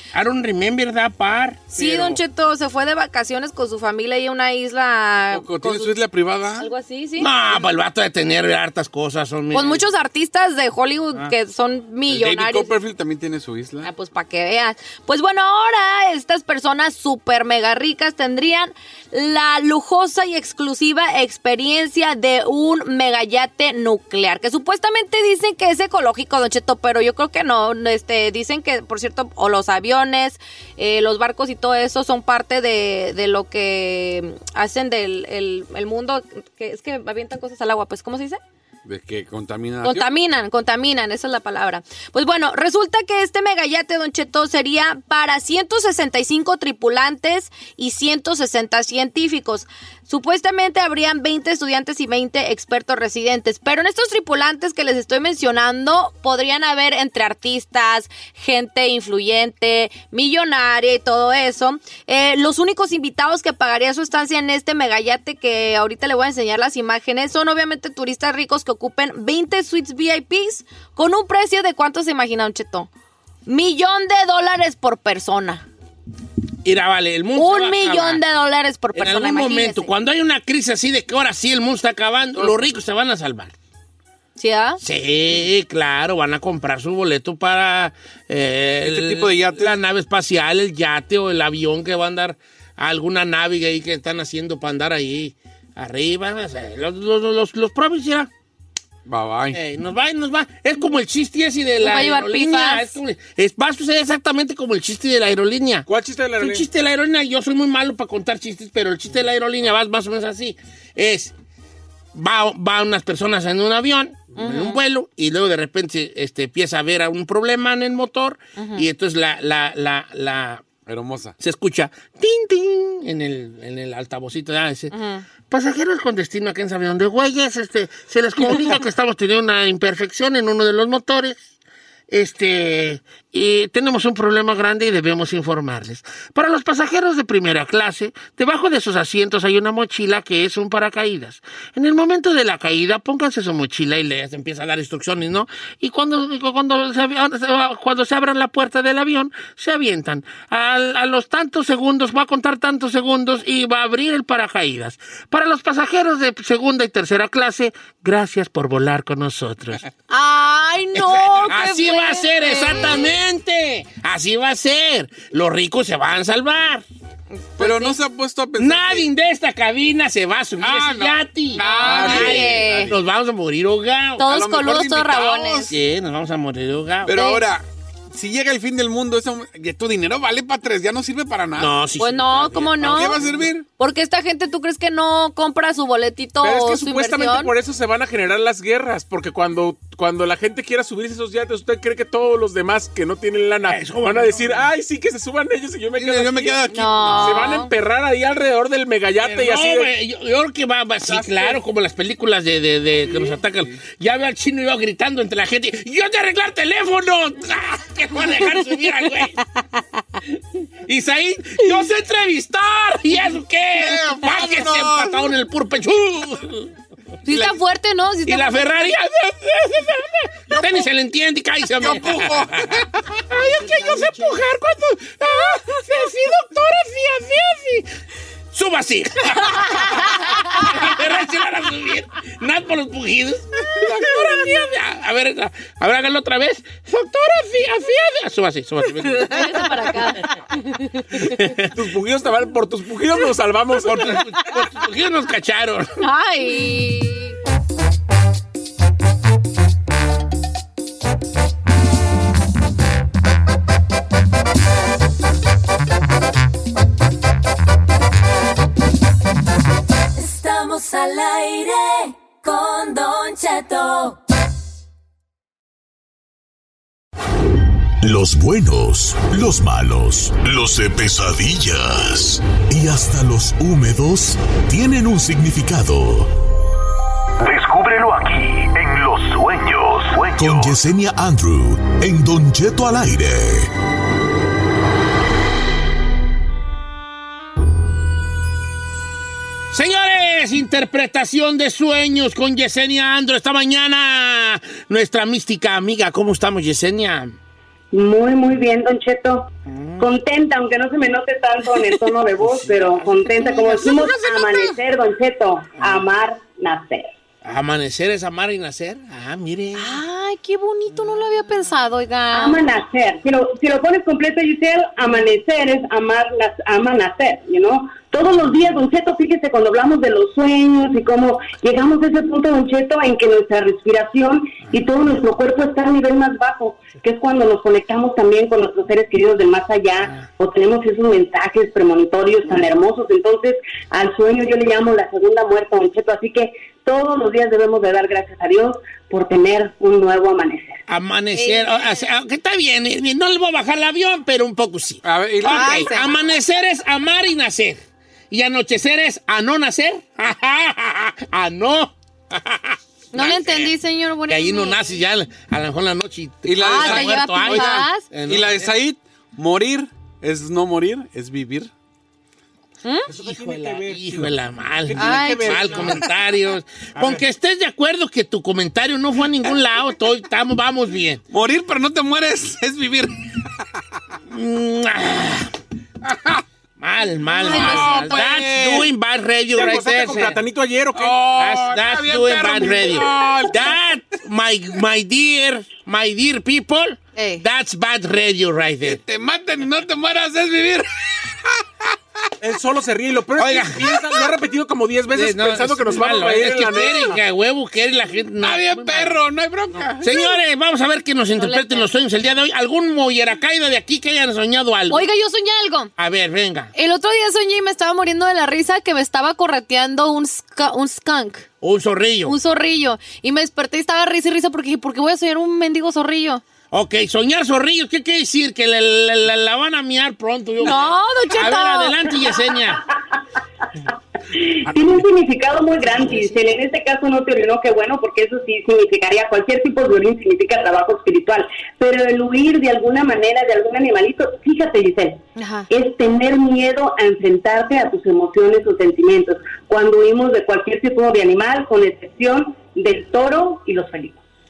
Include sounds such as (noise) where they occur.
I don't remember that part. Sí, pero- Don Cheto, se fue de vacaciones con su familia y a una isla. Poco, con ¿Tienes sus- su isla privada? Algo así, sí. No, pues el vato de tener hartas cosas. Son Con muchos artistas de Hollywood que son Ah. El David millonarios. Copperfield también tiene su isla. Ah, pues para que veas. Pues bueno, ahora estas personas súper mega ricas tendrían disfrutan la lujosa y exclusiva experiencia de un megayate nuclear, que supuestamente dicen que es ecológico, Don Cheto, pero yo creo que no. Este, dicen que, por cierto, o los aviones, eh, los barcos y todo eso son parte de, de lo que hacen del el, el mundo, que es que avientan cosas al agua, pues, ¿cómo se dice? De que contamina. Contaminan, contaminan, esa es la palabra. Pues bueno, resulta que este megayate, Don Cheto, sería para 165 tripulantes y 160 científicos. Supuestamente habrían 20 estudiantes y 20 expertos residentes, pero en estos tripulantes que les estoy mencionando podrían haber entre artistas, gente influyente, millonaria y todo eso. Eh, los únicos invitados que pagaría su estancia en este megayate que ahorita le voy a enseñar las imágenes son obviamente turistas ricos que ocupen 20 suites VIPs con un precio de cuánto se imagina un chetón. Millón de dólares por persona. Mira, vale, el mundo. se va a Un acabar. millón de dólares por En persona. algún imagínese. momento, cuando hay una crisis así de que ahora sí el mundo está acabando, los ricos se van a salvar. ¿Sí, (laughs) ah? Sí, claro, van a comprar su boleto para eh, Este el- tipo de yates. la nave espacial, el yate o el avión que va a andar a alguna nave ahí que están haciendo para andar ahí arriba. o sea, los, los, los, los propios ya. Bye bye. Eh, nos va, nos va. Es como el chiste ese de va la a llevar aerolínea. pifas. Es como- es- va a suceder exactamente como el chiste de la aerolínea. ¿Cuál chiste de la Es un aerolínea? chiste de la aerolínea. Yo soy muy malo para contar chistes, pero el chiste de la aerolínea va más o menos así. Es, va, va unas personas en un avión, en un vuelo, y luego de repente este, empieza a haber un problema en el motor, y entonces la, la, la, la- Hermosa. se escucha tin, tin, en el, en el altavocito. ¿verdad? Dice, Pasajeros con destino a quién sabe dónde, güeyes, este, se les comunica que estamos teniendo una imperfección en uno de los motores. Este, y tenemos un problema grande y debemos informarles. Para los pasajeros de primera clase, debajo de sus asientos hay una mochila que es un paracaídas. En el momento de la caída, pónganse su mochila y les empieza a dar instrucciones, ¿no? Y cuando, cuando, se, avi- cuando se abran la puerta del avión, se avientan. Al- a los tantos segundos, va a contar tantos segundos y va a abrir el paracaídas. Para los pasajeros de segunda y tercera clase, gracias por volar con nosotros. Ay, no. (laughs) qué Así va a fuerte. ser, exactamente. Así va a ser. Los ricos se van a salvar. Pero no se ha puesto a pensar. Pues Nadie de esta cabina se va a subir Ah, a ese no. yati. Nadie, nadie. Nos vamos a morir ahogados. A Todos lo mejor coludos, todos invitados. rabones. Sí, nos vamos a morir ahogados. Pero Sí. ahora, si llega el fin del mundo, eso- ya tu dinero vale para tres, ya no sirve para nada. no, sí. Pues sí. no, ¿cómo no? ¿Para qué va a servir? Porque esta gente, ¿tú crees que no compra su boletito Pero es o que Oh, su supuestamente inversión? por eso se van a generar las guerras, porque cuando, cuando la gente quiera subirse a esos yates, usted cree que todos los demás que no tienen lana Eso, van a no, decir, no. ay, sí, que se suban ellos y yo me Sí, quedo yo aquí". me quedo aquí. No. Se van a emperrar ahí alrededor del (laughs) megayate y Eh, No, así. de- güey, yo, yo creo que va, va- sí, claro, como las películas de, de- de que nos atacan. Ya veo al chino y yo gritando entre la gente, ¡yo te arreglar teléfono! (laughs) ¡Ah! ¡Que voy a dejar subir al güey! Isaí, ¡yo sé entrevistar! (laughs) ¿Y eso qué? Eh, ¡Páquese vámonos! empatado en el purpechú! (laughs) Sí está fuerte, ¿no? Sí Y está la (laughs) Ferrari... Usted ni se le entiende, cállese. Yo hombre. pujo. (laughs) Ay, es que yo sé pujar cuando. ¡Ah! Sí, sí, doctora, sí, así, así. Suba así. (laughs) Pero si van a subir. Nada por los pujidos. Doctora, sí, así. A ver, a- a ver, hágalo otra vez. Doctora, sí, así, así. Suba así, suba así. ven. fuerte para acá. Tus pujidos te van, por tus pujidos nos (laughs) salvamos. Por tus- por tus pujidos nos cacharon. Ay. Estamos al aire con Don Cheto. Los buenos, los malos, los de pesadillas y hasta los húmedos tienen un significado. Descúbrelo aquí en Los Sueños. Sueños. Con Yesenia Andrew en Don Cheto al aire. Señores, interpretación de sueños con Yesenia Andro esta mañana. Nuestra mística amiga, ¿cómo estamos, Yesenia? Muy, muy bien, Don Cheto. Contenta, aunque no se me note tanto en el tono de voz, pero contenta. Como decimos, amanecer, Don Cheto. Amar, nacer. Amanecer es amar y nacer. Ah, mire. Ay, qué bonito, no lo había pensado, oiga. Amanecer. Si lo, si lo pones completo, Giselle, amanecer es amar, las, amanecer, you know? Todos los días, Don Cheto, fíjese cuando hablamos de los sueños y cómo llegamos a ese punto, Don Cheto, en que nuestra respiración y todo nuestro cuerpo está a nivel más bajo, que es cuando nos conectamos también con nuestros seres queridos del más allá o tenemos esos mensajes premonitorios tan hermosos. Entonces, al sueño yo le llamo la segunda muerte, Don Cheto. Así que todos los días debemos de dar gracias a Dios por tener un nuevo amanecer. Amanecer, o- o sea, que está bien, eh, no le voy a bajar el avión, pero un poco sí. Ok, Ay, se- Amanecer es amar y nacer. Y anochecer es a no nacer. (laughs) a no. No le entendí, señor. what Que do you ahí no mean? nace ya a a lo mejor en la noche. Y te- Y la de Ah, te Said- lleva a Oiga, pisadas. Eh, Y la de Said, morir es no morir, es vivir. Hijo de la- hijo de la mal. tiene que Ay, ver? mal (laughs) no. comentarios. Con que estés de acuerdo que tu comentario no fue a ningún lado, todo- estamos, vamos (laughs) bien. Morir, pero no te mueres, es vivir. Mal, mal, Ay, mal. no, pues. That's doing bad radio ¿Te right acostaste there, con sir. platanito ayer o qué? Oh, Ah, That's, that's doing bad radio. That, my, my dear, my dear people, that's bad radio right there. Te maten y no te mueras, es vivir. Él solo se ríe y lo peor es que Oiga. piensa- lo ha repetido como 10 veces Sí, no, pensando es que nos van malo, ¿eh? a reír Es en que la noche. quieren, que a huevo quieren la gente. No, Nadie muy mal. perro, no hay bronca. Señores, vamos a ver que nos interpreten los sueños el día de hoy. ¿Algún moyeracaida de aquí que hayan soñado algo? Oiga, yo soñé algo. A ver, venga. El otro día soñé y me estaba muriendo de la risa que me estaba correteando un, ska- un skunk, Un zorrillo. un zorrillo. Y me desperté y estaba risa y risa porque dije, ¿por qué voy a soñar un mendigo zorrillo? Ok, soñar zorrillos, ¿qué quiere decir? Que la, la- la- la van a miar pronto. Yo No, Don A Cheto. ver, adelante, (laughs) Yesenia. Tiene un significado muy grande, Giselle. En este caso no te orinó, qué bueno, porque eso sí significaría cualquier tipo de orín, significa trabajo espiritual. Pero el huir de alguna manera de algún animalito, fíjate, Giselle, es tener miedo a enfrentarte a tus emociones o sentimientos. Cuando huimos de cualquier tipo de animal, con excepción del toro y los felinos.